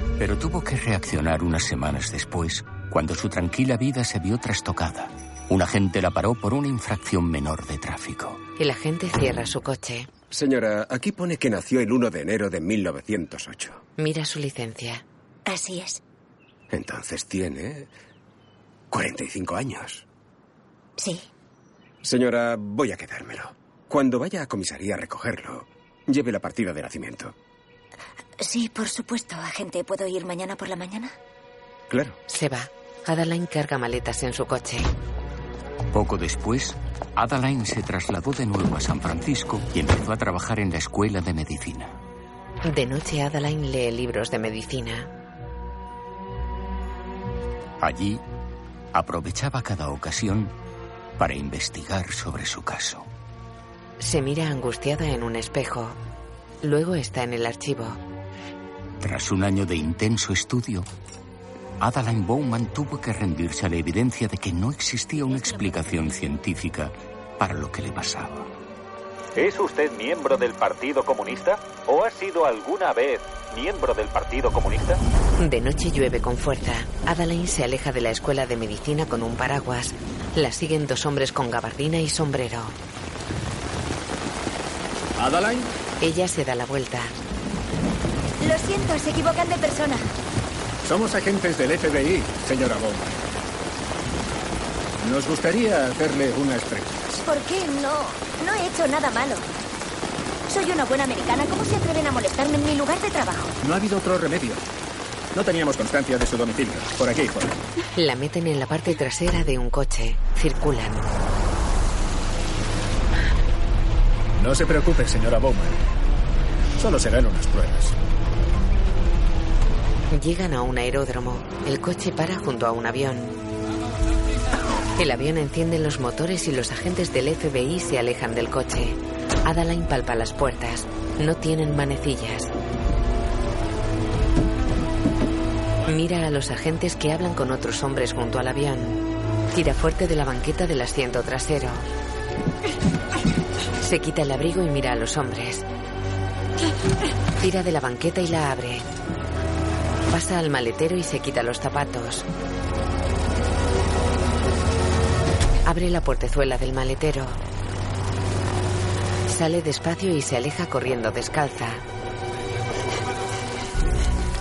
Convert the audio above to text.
Pero tuvo que reaccionar unas semanas después, cuando su tranquila vida se vio trastocada. Un agente la paró por una infracción menor de tráfico. El agente cierra su coche. Señora, aquí pone que nació el 1 de enero de 1908. Mira su licencia. Así es. Entonces tiene 45 años. Sí. Señora, voy a quedármelo. Cuando vaya a comisaría a recogerlo, lleve la partida de nacimiento. Sí, por supuesto, agente. ¿Puedo ir mañana por la mañana? Claro. Se va. Adeline carga maletas en su coche. Poco después, Adeline se trasladó de nuevo a San Francisco y empezó a trabajar en la escuela de medicina. De noche, Adeline lee libros de medicina. Allí, aprovechaba cada ocasión para investigar sobre su caso. Se mira angustiada en un espejo. Luego está en el archivo. Tras un año de intenso estudio, Adeline Bowman tuvo que rendirse a la evidencia de que no existía una explicación científica para lo que le pasaba. ¿Es usted miembro del Partido Comunista? ¿O ha sido alguna vez miembro del Partido Comunista? De noche llueve con fuerza. Adeline se aleja de la escuela de medicina con un paraguas. La siguen dos hombres con gabardina y sombrero. ¿Adeline? Ella se da la vuelta. Lo siento, se equivocan de persona. Somos agentes del FBI, señora Bowman. Nos gustaría hacerle unas preguntas. ¿Por qué no? No he hecho nada malo. Soy una buena americana. ¿Cómo se atreven a molestarme en mi lugar de trabajo? No ha habido otro remedio. No teníamos constancia de su domicilio. Por aquí, por aquí. La meten en la parte trasera de un coche. Circulan. No se preocupe, señora Bowman. Solo serán unas pruebas. Llegan a un aeródromo. El coche para junto a un avión. El avión enciende los motores y los agentes del FBI se alejan del coche. Adeline palpa las puertas. No tienen manecillas. Mira a los agentes que hablan con otros hombres junto al avión. Tira fuerte de la banqueta del asiento trasero. Se quita el abrigo y mira a los hombres. Tira de la banqueta y la abre. Pasa al maletero y se quita los zapatos. Abre la portezuela del maletero. Sale despacio y se aleja corriendo descalza.